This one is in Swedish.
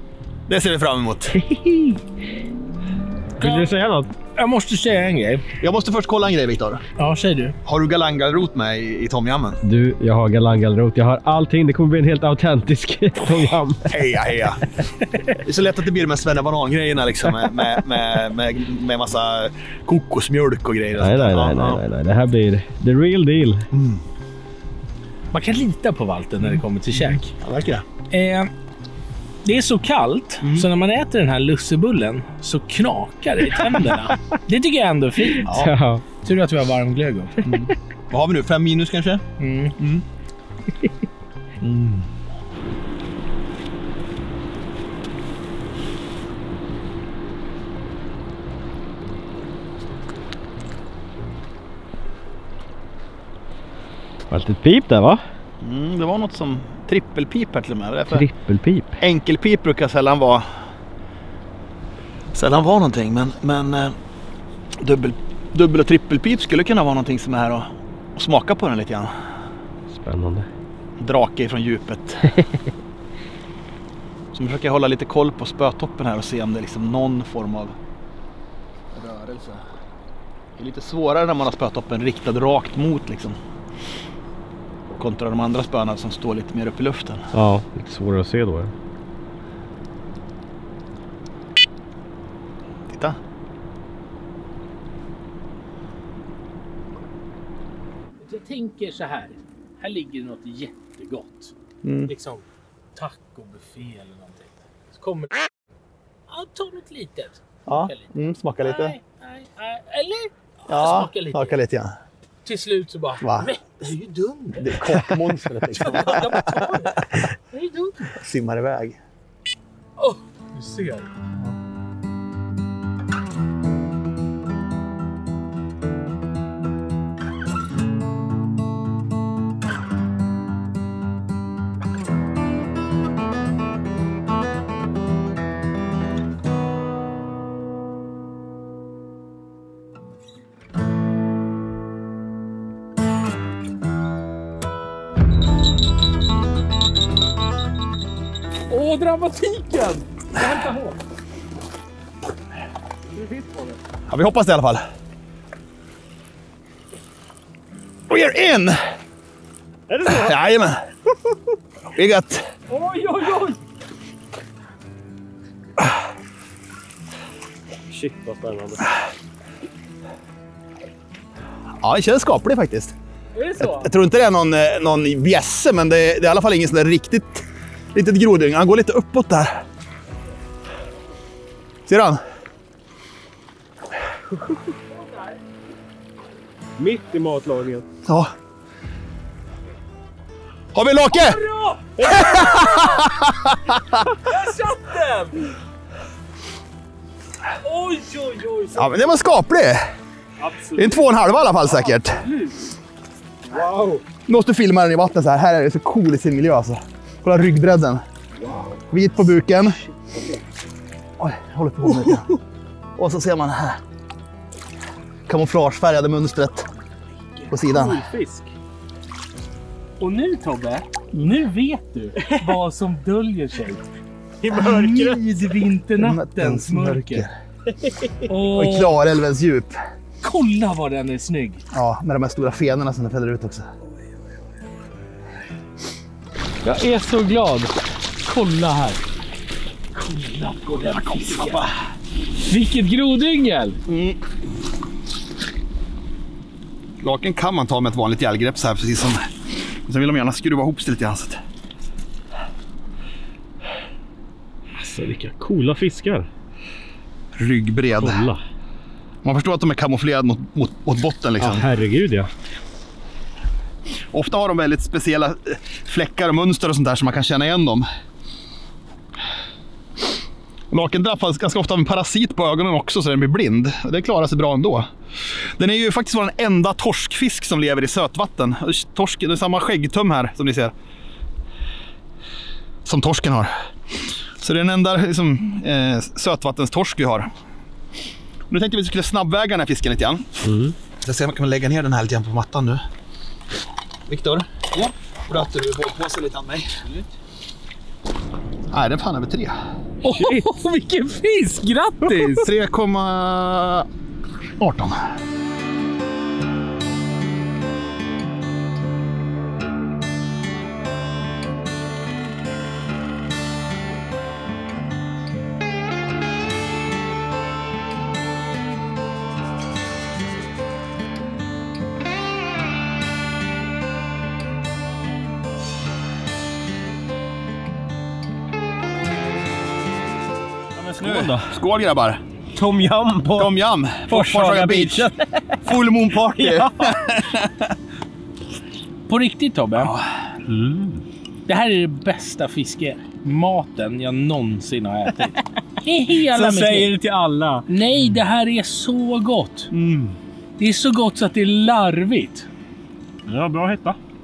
Det ser vi fram emot. Vill du säga något? Jag måste säga en grej. Jag måste först kolla en grej, Viktor. Ja, säger du. Har du galangalrot med i, i tomjammen? Du, jag har galangalrot. Jag har allting. Det kommer bli en helt autentisk tom yum. Heja, heja! Det är så lätt att det blir de här svennebanan-grejerna liksom, med, med, med, med, med massa kokosmjölk och grejer. och Nej, nej, nej, nej, nej. Det här blir the real deal. Man kan lita på Walter när det kommer till käk. Ja, verkar det. Eh, det är så kallt, så när man äter den här lussebullen så knakar det i tänderna. det tycker jag ändå är fint. Ja. Ja. Tur att vi har varm glögg också. Vad har vi nu? Fem minus kanske? Mm. Var det ett pip där va? Mm, det var något som trippelpip här till och med. Trippelpip. enkelpip brukar sällan vara sällan vara någonting. Men, men eh, dubbel, dubbel och trippelpip skulle kunna vara någonting som är här och, och smaka på den lite grann. Spännande. Drake från djupet. Så försöker jag hålla lite koll på spötoppen här och se om det är liksom någon form av rörelse. Det är lite svårare när man har spötoppen riktad rakt mot liksom. Kontra de andra spöna som står lite mer upp i luften. Ja, lite svårare att se då. Titta. Jag tänker så här. Här ligger något jätte, jättegott. Mm. Liksom tacobuffé eller någonting. Så kommer Ja, ta något litet. Ja, Smaka lite. mm, smaka lite. Nej, nej, nej. Eller? Ja, smaka lite. smaka lite grann. Till slut så bara, Va? det är ju dunder. Det är kakmonstret liksom. Ja, men ta det. Det är ju dunder. Simmar iväg. Åh, du ser. Åh, dramatiken! Jag hämtar hål. Ja, vi hoppas det i alla fall. We're in! Är det så? Jajamän. Är gött. Oj, oj, oj! Shit vad spännande. Ja, det känns skapligt faktiskt. Är det så? Jag tror inte det är någon, eh, någon bjässe, men det är, det är i alla fall ingen sån där riktigt litet grodyng. Han går lite uppåt där. Ser du han? Mitt i matlagningen. Ja. Har vi lake? Bra! Där satt den! Oj, oj, oj. Ja, men det var skaplig. Det är absolut. en två och en halv i alla fall säkert. Wow. Nu måste filma den i vattnet så här. Här är det så cool i sin miljö alltså. Kolla ryggbredden. Vit på buken. Oj, jag håller på med det. Och så ser man här. Kamouflagefärgade mönstret på sidan. Fisk. Och nu Tobbe, nu vet du vad som döljer sig I mörkret. midvinternattens mörker. Och i Åh, Klarälvens djup. kolla vad den är snygg! Ja, med de här stora fenorna som den fäller ut också. Jag är så glad. Kolla här. Kolla på den fisken. Vilket grodyngel! Laken kan man ta med ett vanligt gällgrepp så här precis som... Sen vill de gärna skruva ihop sig lite grann. Alltså vilka coola fiskar. Ryggbred. Kolla. Man förstår att de är kamouflerade mot, mot, mot botten Ja, liksom. herregud ja. Ofta har de väldigt speciella eh, fläckar och mönster och sånt där så man kan känna igen dem. Laken drabbas ganska ofta en parasit på ögonen också så den blir blind. Det klarar sig bra ändå. Den är ju faktiskt vår enda torskfisk som lever i sötvatten. Torsken, det är samma skäggtum här som ni ser. Som torsken har. Så det är den enda liksom, eh, sötvattenstorsk vi har. Nu tänkte vi att vi skulle snabbväga den här fisken lite grann. Mm. Jag ser om man kan lägga ner den här lite grann på mattan nu. Viktor? Ja. Bröt du på sig lite av mig? Nej, den fan över tre. Åh, vilken fisk! Grattis! 3,18. Skål då. Skål grabbar! Tom Yum på Tom Yum, Forshaga Beach. Full Moon Party. Ja. På riktigt Tobbe. Det här är det bästa fiskematen jag någonsin har ätit. I hela Som mitt säger det till alla. Nej, det här är så gott. Det är så gott så att det är larvigt. Ja, bra hetta.